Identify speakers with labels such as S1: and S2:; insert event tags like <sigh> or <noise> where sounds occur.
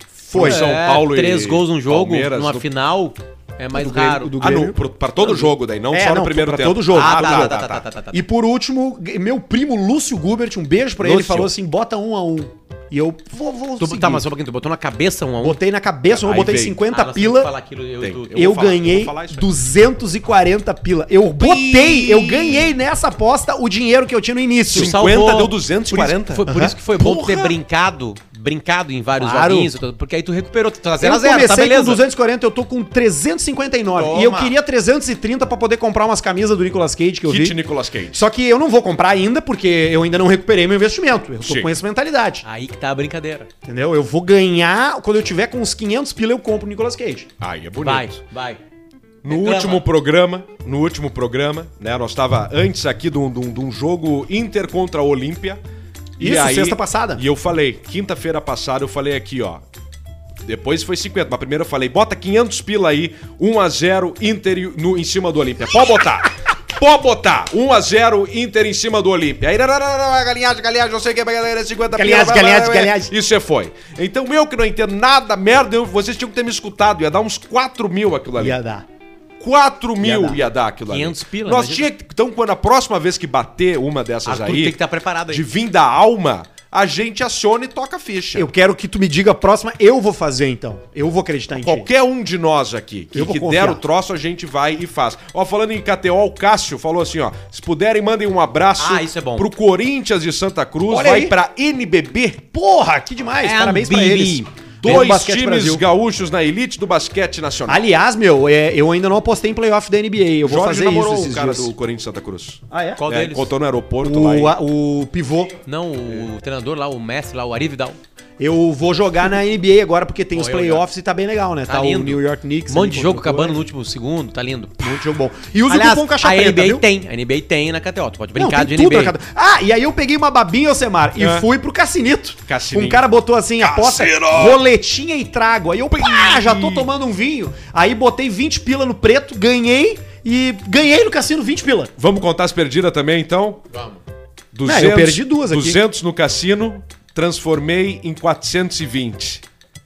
S1: Foi.
S2: São
S3: É,
S2: Paulo e
S3: Três gols num jogo,
S2: Palmeiras,
S3: numa
S2: do-
S3: final, é mais
S1: Grêmio-
S3: raro.
S1: do
S2: Ah, não.
S1: Grêmio.
S2: pro- Pra todo jogo daí, não
S1: É,
S2: só no
S1: não,
S2: primeiro
S1: pra
S2: tempo.
S1: todo jogo.
S3: Ah,
S1: Ah,
S3: tá,
S1: tá,
S3: tá, tá, tá, tá, tá.
S1: E por último, meu primo Lúcio Gubert, um beijo pra ele,
S2: Lúcio.
S1: falou assim: bota um a um. E eu vou, vou
S3: Tu,
S1: seguir.
S3: tá, mas só um pouquinho, tu botou na cabeça um a um.
S1: Botei na cabeça, eu
S2: Aí
S1: botei
S2: veio.
S3: Ah,
S1: 50
S3: nós temos que falar
S1: pila.
S3: aquilo, eu,
S2: Tem.
S3: tu-
S1: Eu,
S2: Eu vou falar,
S1: ganhei
S2: eu vou falar isso aí.
S1: 240 pila. Eu botei, eu ganhei nessa aposta o dinheiro que eu tinha no início.
S3: Tu salvou.
S2: deu 240?
S3: Foi por
S1: Aham.
S3: isso que foi bom tu ter
S2: Porra!
S3: brincado brincado em vários
S1: Claro.
S3: joguinhos, porque aí tu recuperou, tu tá 0x0,
S1: Eu
S3: zero, tá
S1: comecei com
S3: beleza.
S1: 240, eu tô com 359.
S2: Toma.
S1: E eu queria 330 pra poder comprar umas camisas do Nicolas Cage que eu
S2: Kit
S1: vi.
S2: Nicolas Cage.
S1: Só que eu não vou comprar ainda, porque eu ainda não recuperei meu investimento. Eu tô
S2: Sim.
S1: com essa mentalidade,
S3: Aí que tá a brincadeira.
S1: entendeu? Eu vou ganhar, quando eu tiver com uns 500 pila, eu compro o Nicolas Cage.
S2: Aí é bonito.
S3: Vai, vai.
S2: No
S3: Reclama.
S2: último programa, no último programa, né? Nós estava antes aqui de um, de um- de um jogo Inter contra a Olímpia.
S1: Isso, sexta passada.
S2: E eu falei, quinta-feira passada, eu falei aqui, ó. Depois foi 50, mas primeiro eu falei, bota 500 pila aí, 1x0 Inter e- no, em cima do Olímpia. Pode botar!
S1: <laughs>
S2: Pode botar! 1x0 Inter em cima do Olímpia. Aí, "Rararara, galinhagem, galinhagem, não sei o que, galinhagem, 50
S1: Galinhagem,
S2: blá, blá, blá,
S1: galinhagem,
S2: blá."
S1: galinhagem.
S2: E você foi. Então eu que não entendo nada, merda, eu- vocês tinham que ter me escutado, ia dar uns 4 mil aquilo ali.
S1: Ia dar.
S2: 4 mil ia
S1: dar.
S2: dar, aquilo
S3: 500 pila,
S2: Nós
S3: imagina.
S2: tinha que- Então, quando a próxima vez que bater uma dessas
S3: Arthur
S2: aí,
S3: tem que
S1: tá
S3: estar preparado aí.
S2: de vir da alma, a gente aciona e toca a ficha.
S1: Eu quero que tu me diga a próxima, eu vou fazer então. Eu vou acreditar em ti.
S2: Qualquer um de nós aqui que,
S1: Eu vou
S2: que
S1: confiar.
S2: der o troço, a gente vai e faz. Ó, falando em KTO, o Cássio falou assim, ó. Se puderem, mandem um abraço
S3: Ah, isso é bom.
S2: pro Corinthians de Santa Cruz.
S1: Olha
S2: vai
S1: aí.
S2: pra NBB.
S1: Porra, que demais.
S3: É
S1: Parabéns
S3: a
S1: pra
S3: Bibi.
S1: eles. Beijo,
S2: Dois
S1: Basquete
S2: times
S1: Brasil.
S2: gaúchos na elite do basquete nacional.
S1: Aliás, meu, é, eu ainda não apostei em playoff da NBA. Eu vou fazer isso
S2: o
S1: esses
S2: cara
S1: dias.
S2: do Corinthians de Santa Cruz.
S1: Ah, é?
S3: Qual
S2: É,
S3: deles?
S2: encontrou no aeroporto lá. em-
S1: O, a- o pivô.
S3: Não, o treinador lá, o mestre lá, o Arividal.
S1: Eu vou jogar na NBA agora porque tem
S3: Bom,
S1: os
S3: eu já-
S1: playoffs e tá bem legal, né? Tá,
S3: Tá
S1: o
S3: lindo.
S1: New York Knicks.
S3: Um monte
S1: ali
S3: de jogo
S1: contra o
S3: acabando no
S1: Portland.
S3: último segundo, tá lindo.
S1: Um monte de jogo bom. E usa
S3: Aliás,
S1: o cupom Caixa
S3: a
S1: Preta,
S3: NBA
S1: viu?
S3: tem, a NBA tem na KTO, tu pode
S1: Não,
S3: brincar
S1: tem
S3: de
S1: tudo na
S3: NBA.
S1: cada... Ah, e aí eu peguei uma babinha, Alcemar, e
S3: É.
S2: Ah.
S1: fui pro Cassinito.
S2: Cassinito.
S1: Um cara botou assim, aposta,
S2: Cassino!
S1: roletinha e trago. Aí eu, pá, já tô tomando um vinho. Aí botei 20 pila no preto, ganhei, e ganhei no Cassino 20 pila.
S2: Vamos contar as perdidas também, então? Vamos. 200,
S1: Não, eu perdi duas aqui.
S2: 200 no cassino, transformei em 420.